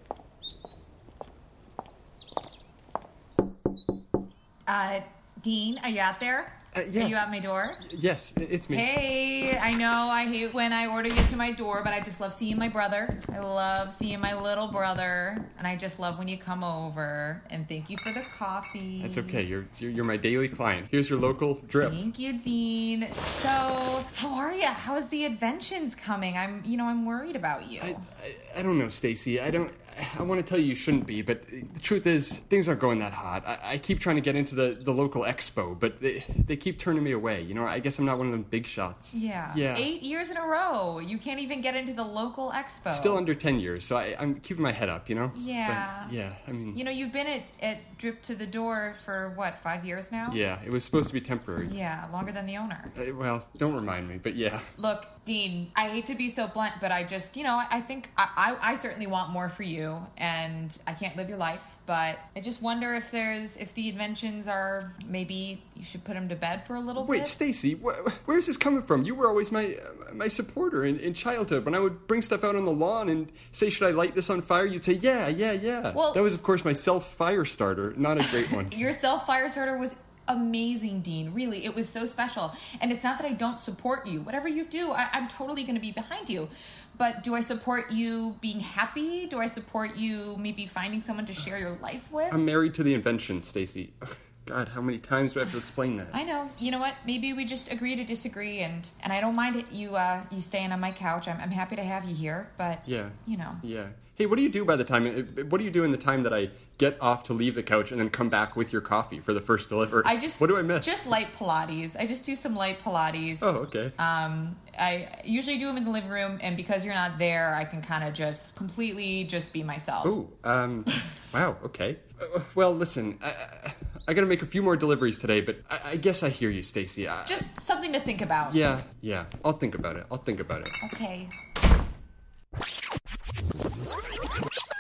Uh, Dean, are you out there? Uh, yeah. Are you at my door? Yes, it- it's me. Hey, I know I hate when I order you to my door, but I just love seeing my brother. I love seeing my little brother, and I just love when you come over. And thank you for the coffee. That's okay. You're you're you're my daily client. Here's your local drip. Thank you, Dean. So, how are you? How's the inventions coming? I'm, you know, I'm worried about you. I, I, I don't know, Stacy. I don't. I want to tell you you shouldn't be, but the truth is things aren't going that hot. I, I keep trying to get into the, the local expo, but they, they keep turning me away. You know, I guess I'm not one of them big shots. yeah. Yeah. Eight years in a row. You can't even get into the local expo. Still under ten years, so I, I'm keeping my head up. You know. Yeah. But, yeah. I mean. You know, you've been at, at Drip to the Door for what, five years now? yeah. It was supposed to be temporary. Yeah, longer than the owner. Uh, well, don't remind me, but yeah. Look, Dean, I hate to be so blunt, but I just, you know, I, I think I, I, I certainly want more for you, and I can't live your life. But I just wonder if there's, if the inventions are, maybe you should put them to bed for a little Wait, bit. Stacy, wh- where's this coming from? You were always my uh, my supporter in, in childhood. When I would bring stuff out on the lawn and say, "Should I light this on fire?" You'd say, "Yeah, yeah, yeah." Well- that was, of course, my self fire starter. Not a great one. Your self fire starter was amazing, Dean. Really, it was so special. And it's not that I don't support you. Whatever you do, I, I'm totally going to be behind you. But do I support you being happy? Do I support you maybe finding someone to share your life with? I'm married to the invention, Stacy. Ugh, God, how many times do I have to explain that? I know. You know what? Maybe we just agree to disagree, and and I don't mind you uh you staying on my couch. I'm I'm happy to have you here, but yeah, you know. Yeah. Hey, what do you do by the time? uh, What do you do in the time that I get off to leave the couch and then come back with your coffee for the first delivery? I just what do I miss? Just light Pilates. I just do some light Pilates. oh, okay. Um, I usually do them in the living room, and because you're not there, I can kind of just completely just be myself. Oh, um, wow, okay. Uh, well, listen, I, I, I gotta make a few more deliveries today, but I, I guess I hear you, Stacy. I- Just something to think about. Yeah, yeah, I'll think about it. I'll think about it. Okay.